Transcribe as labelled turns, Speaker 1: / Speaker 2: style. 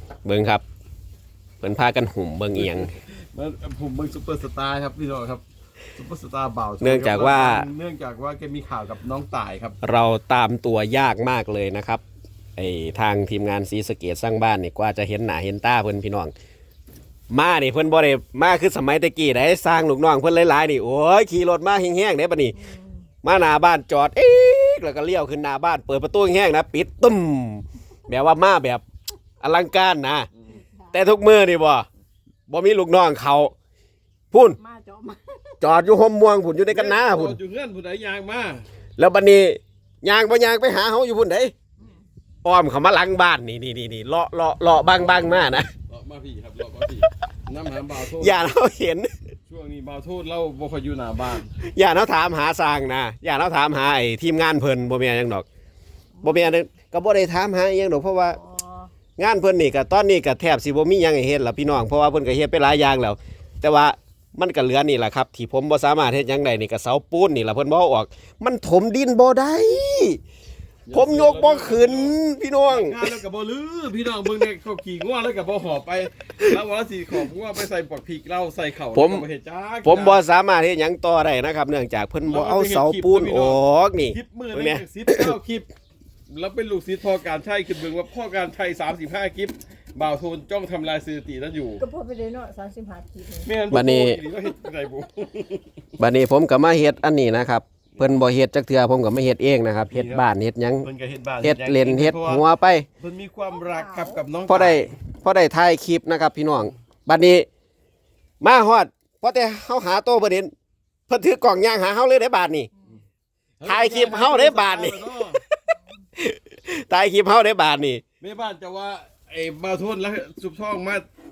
Speaker 1: เบิ้งครับเพิ่นพากันหุ่มเบิ้งเอียง
Speaker 2: มันผมเป็นซุปเปอร์สตาร์ครับพี่น้องครับซุปเปอร์สตาร์เบา
Speaker 1: เนื่องจากว่า
Speaker 2: เนื่องจากว่าแกมีข่าวกับน้องต่ายครับ
Speaker 1: เราตามตัวยากมากเลยนะครับไอทางทีมงานซีสะเกตสร้างบ้านนี่กว่าจะเห็นหน้าเห็นตาเพิ่นพี่น้อง มานี่เพิ่นบ่ได้มาคือสมัยตะกี้ได้สร้างลูกน้องเพิ่นหลายๆนี่โอ้ยขี่รถมาแห้งๆเด้บัดนี้มาหน้าบ้านจอดเอ๊ก แล้วก็เลี้ยวขึ้นหน้าบ้าน เปิดประตูแห้งๆนะปิดตุ้มแบบว่ามาแบบอลังการนะ แต่ทุกมือนี่บ่บ่มีลูกน้องเขาพุ่น
Speaker 3: มาเจาะมา
Speaker 1: จอดอยู่ห่มม่วงพุ่นอยู่ในกันนาพุ่น
Speaker 2: อยู่เงื่อนผู้ใดยางมา
Speaker 1: แล้วบัดนี้ยางบ่ยางไปหาเฮาอยู่พุ่นไดอ้อมเขามาหลังบ้านนี่นี่นี่นี่เลาะเลาะเลาะบางบางมานะ
Speaker 2: เลาะมาพี่ครับเลาะมาพี่น้ำหาเบาโทษ
Speaker 1: อย่าเราเห็น
Speaker 2: ช่วงนี้เบาโทษเราบ่ค่อยอยู่หน้าบ้าน
Speaker 1: อย่าเราถามหาสร้างนะอย่าเราถามหาไอ้ทีมงานเพิ่นบ่แม่นหยังดอกบ่แม่นก็บ่ได้ถามหาอิหยังดอกเพราะว่า
Speaker 3: อ๋อ
Speaker 1: งานเพิ่นนี่ก็ตอนนี้ก็แทบสิบ่มีหยังให้เฮ็ดแล้วพี่น้องเพราะว่าเพิ่นก็เฮ็ดไปหลายอย่างแล้ว แต่ว่ามันก็เหลือนี่แหละครับ ที่ผมบ่สามารถเฮ็ดหยังได้นี่ก็เสาปูนนี่ล่ะเพิ่นบ่เอาออก มันถมดินบ่ได้ ผมยกบ่ขึ้นพี่น้อง
Speaker 2: งานแล้วกับบ่ลือพี่น้องเบิ่งเนี่ยเขาขี่ง่วแล้วกับบ่หอบไป แล้ววันละสี่ขอบง่วไปใส่ปักพริกเหล้าใส่เข่า
Speaker 1: ผม
Speaker 2: แล้วก็เฮ็ดจ้า
Speaker 1: ผมบ่สามารถเฮ็ดหยังต่อได้นะครับ เนื่องจากเพิ่นบ่เอาเสาปูนออกนี่
Speaker 2: คลิปมือ
Speaker 1: เบิ่ง
Speaker 2: นึ
Speaker 1: เนี่ย
Speaker 2: งสิบเก้าคลิป แล้วเป็นลูกศิษย์พ่อการใช้คือเบิ่งว่าพ่อการใช้สามสิบห้าคลิปบ่าวโทนจ้องทำลายสถิตินั้นอยู่
Speaker 3: ก็พอไปเลยเนาะสามสิบห้าทีนี่
Speaker 2: แม่น
Speaker 1: บัดนี้
Speaker 2: บ่โกงอีหลีก็เฮ็ดได้บ่
Speaker 1: บัดนี้ผมก็มาเฮ็ดอันนี้นะครับ เพิ่นบ่เฮ็ดจักเทื่อผมก็มาเฮ็ดเองนะครับเฮ็ดบ้านเฮ็ดหยัง
Speaker 2: เพิ่นก็เฮ็ดบ้าน
Speaker 1: เฮ็ดเล่นเฮ็ดหัวไป
Speaker 2: เพิ่นมีความรักครับกับน้อง
Speaker 1: พอได้พอได้ถ่ายคลิปนะครับ พี่น้องบัดนี้ มาฮอดพอแต่เฮาหาโตวบ่เห็นเพิ่นถือกล่องย่างหาเฮาเลยได้บาทนี่ถ่ายคลิปเฮาได้บาทนี่ถ่ายคลิปเฮาได้บาทนี่
Speaker 2: แม่บ้านจะว่าไอ้บ่าวโทนแล้วสุบช่องมา